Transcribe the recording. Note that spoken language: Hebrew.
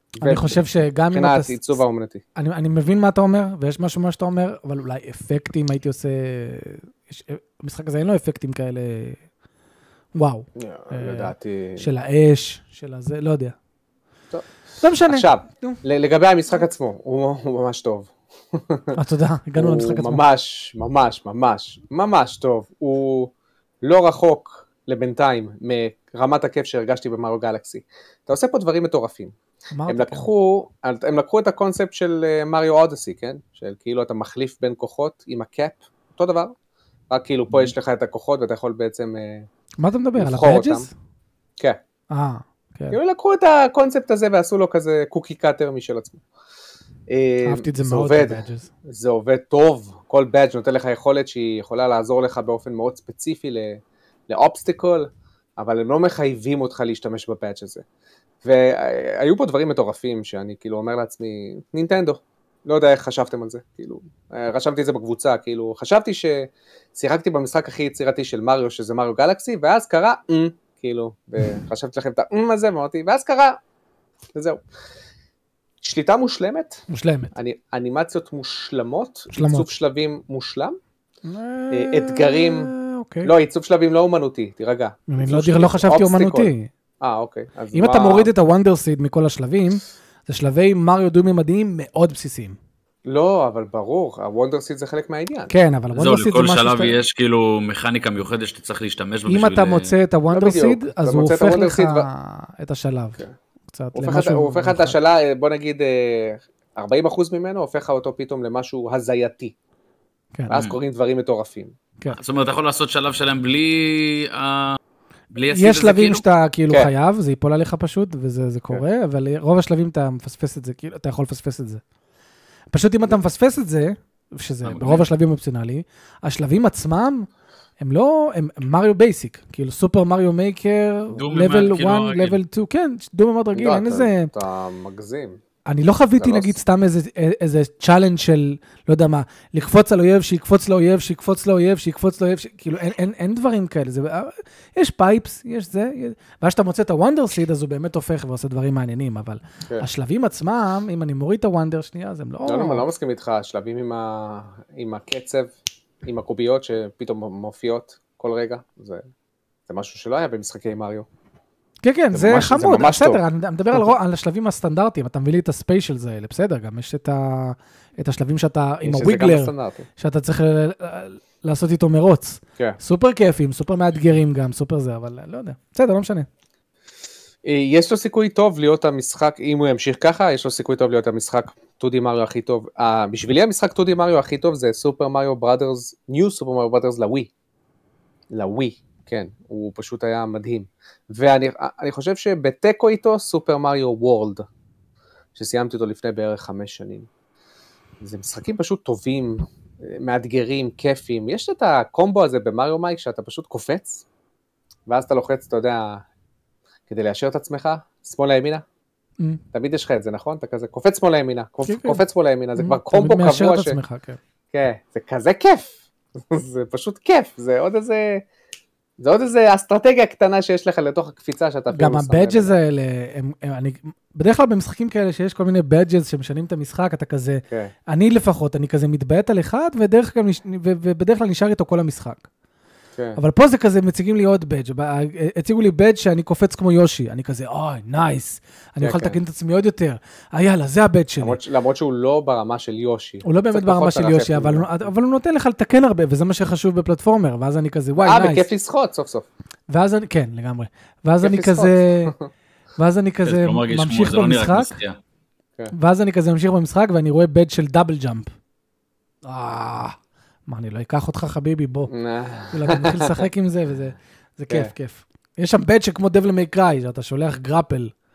אני חושב שגם אם מבחינת אתה... עיצוב האומנתי. אני, אני מבין מה אתה אומר, ויש משהו מה שאתה אומר, אבל אולי אפקטים הייתי עושה... יש... המשחק הזה אין לו אפקטים כאלה... וואו. לדעתי... אה, של האש, של הזה, לא יודע. כן. טוב. לא משנה. עכשיו, נו. ל- לגבי המשחק עצמו, הוא הוא ממש טוב. אה, תודה, הגענו למשחק עצמו. הוא ממש, ממש, ממש, ממש טוב. הוא לא רחוק לבינתיים מרמת הכיף שהרגשתי במריו גלקסי. אתה עושה פה דברים מטורפים. אמרת, הם כן. לקחו, הם לקחו את הקונספט של אה, מריו אודסי, כן? של כאילו אתה מחליף בין כוחות עם הקאפ, אותו דבר. רק כאילו פה יש לך את הכוחות ואתה יכול בעצם... אה, מה אתה מדבר, על לבחור הבאג'ס? כן. אה, כן. כאילו לקחו את הקונספט הזה ועשו לו כזה קוקי קאטר משל עצמו. אה, אהבתי את זה מאוד, עובד, הבאג'ס. זה עובד טוב, כל באג' נותן לך יכולת שהיא יכולה לעזור לך באופן מאוד ספציפי ל- לאובסטיקל, אבל הם לא מחייבים אותך להשתמש בבאג' הזה. והיו פה דברים מטורפים שאני כאילו אומר לעצמי, נינטנדו, לא יודע איך חשבתם על זה, כאילו, אה, רשמתי את זה בקבוצה, כאילו, חשבתי ששיחקתי במשחק הכי יצירתי של מריו, שזה מריו גלקסי, ואז קרה, "אמ", כאילו, וחשבתי לכם את האם הזה, ואמרתי, ואז קרה, וזהו. שליטה מושלמת, מושלמת. אני- אנימציות מושלמות, מושלמות. עיצוב שלבים מושלם, אתגרים. אה, אוקיי. לא עיצוב שלבים לא אומנותי, תירגע. אני עיצוב לא- שלבים, לא חשבתי obstacle. אומנותי. אה אוקיי. אז אם מה- אתה מוריד את הוונדר סיד מכל השלבים, זה שלבי מריו דו-ממדיים מאוד בסיסיים. לא, אבל ברור, הוונדר סיד זה חלק מהעניין. כן, אבל זהו, הוונדר סיד זה לכל משהו שלב שאתה- יש כאילו מכניקה מיוחדת שאתה צריך להשתמש בה אם בשביל, אתה אה, מוצא את הוונדר לא, בדיוק, סיד, אתה אז הוא מוצא את הופך ה-Wonder לך Seed את השלב. כן. קצת הוא הופך את- למשהו... הוא הופך את מיוחד. השאלה, אה, בוא נגיד אה, 40% ממנו, הופך לך אותו פתאום למשהו הזייתי. כן, ואז קורים דברים מטורפים. זאת אומרת, אתה יכול לעשות שלב שלם בלי ה... בלי הסיד יש הזה, שלבים כאילו? שאתה כאילו כן. חייב, זה ייפול עליך פשוט, וזה זה קורה, אבל רוב השלבים אתה מפספס את זה, כאילו, אתה יכול לפספס את זה. פשוט אם אתה מפספס את זה, שזה אה, מגניב. ברוב השלבים אופציונלי, השלבים עצמם, הם לא, הם מריו בייסיק, כאילו סופר מריו מייקר, דו-ממד, לבל 1, כאילו, הרגיל. לבל 2, כן, דו ממד רגיל, לא, אין אתה- איזה... אתה מגזים. אני לא חוויתי זה לא נגיד ס- סתם איזה- איזה צ'אלנג' של, לא יודע מה, לקפוץ על אויב, שיקפוץ לאויב, שיקפוץ לאויב, שיקפוץ לאויב, ש- כאילו אין- אין אין דברים כאלה, זה- אה, יש פייפס, יש זה, יש- ואז כשאתה מוצא את הוונדר סיד, אז הוא באמת הופך ועושה דברים מעניינים, אבל כן. השלבים עצמם, אם אני מוריד את הוונדר שנייה, אז הם לא... לא, לא, אני לא מסכים איתך, השלבים עם ה- עם הקצב, עם הקוביות שפתאום מופיעות כל רגע, זה זה משהו שלא היה במשחקי מריו. כן, כן, זה זה ממש- זה חמוד, ממש טוב. אוקיי. בסדר, אני מדבר על רו- על השלבים הסטנדרטיים, אתה מביא לי את הספיישלס האלה, בסדר, גם יש את ה- את השלבים שאתה, עם יש את זה גם הוויגלר, בסטנדרטי. שאתה צריך ל- ל- לעשות איתו מרוץ. כן. סופר כיפים, סופר מאתגרים גם, סופר זה, אבל לא יודע. בסדר, לא משנה. אה, יש לו סיכוי טוב להיות המשחק, אם הוא ימשיך ככה, יש לו סיכוי טוב להיות המשחק 2D מריו הכי טוב. אה, בשבילי המשחק 2D מריו הכי טוב זה סופר מריו בראדרס, ניו סופר מריו בראדרס לווי. לווי, כן, הוא פשוט היה מדהים. ואני אני חושב שבתיקו איתו סופר מריו וורלד, שסיימתי אותו לפני בערך חמש שנים. זה משחקים פשוט טובים, אה, מאתגרים, כיפים. יש את הקומבו הזה במריו מייק שאתה פשוט קופץ, ואז אתה לוחץ, אתה יודע, כדי ליישר את עצמך, שמאלה ימינה, Mm. תמיד יש לך את זה, נכון? אתה כזה קופץ שמאלה ימינה, קופ- כן, כן. קופץ שמאלה ימינה, זה כבר אתה קומבו תמיד מאשר קבוע את ש... עצמך, כן. כן, זה כזה כיף, זה פשוט כיף, זה עוד איזה... זה עוד איזה אסטרטגיה קטנה שיש לך לתוך הקפיצה שאתה אפילו גם לא שם לב הבאג'ז אליה. האלה, הם, הם- אני, בדרך כלל במשחקים כאלה שיש כל מיני בדג'ז שמשנים את המשחק, אתה כזה, כן. אני לפחות, אני כזה מתביית על אחד, ודרך גם נש- ו- ובדרך כלל נשאר איתו כל המשחק. כן. אבל פה זה כזה, מציגים לי עוד בדג', ב- הציגו לי בדג' שאני קופץ כמו יושי, אני כזה, אוי, נייס, אני כן, אוכל כן. לתקן את עצמי עוד יותר, אה, יאללה, זה הבדג' שלי. למרות ש- למרות שהוא לא ברמה של יושי. הוא לא באמת קצת ברמה פחות אה, כאילו. של מרחף יושי, אבל, ממנו. אבל הוא נותן לך לתקן הרבה, וזה מה שחשוב בפלטפורמר, ואז אני כזה, וואי, אה, נייס. בכיף לשחות סוף סוף. ואז אני, כן, לגמרי. ואז כיף אני לשחות. כזה, ואז אני זה כזה לא מרגיש כמו- ממשיך זה לא נראה כמו במשחק, סטייה. כן, ואז אני כזה ממשיך במשחק, ואני רואה בד של דאבל ג'אמפ. אה, מה, אני לא אקח אותך, חביבי, בוא. אה, כאילו, אתה מתחיל לשחק עם זה, וזה זה כן. כיף, כיף. יש שם בד שכמו דבל מייקראי, שאתה שולח גרפל.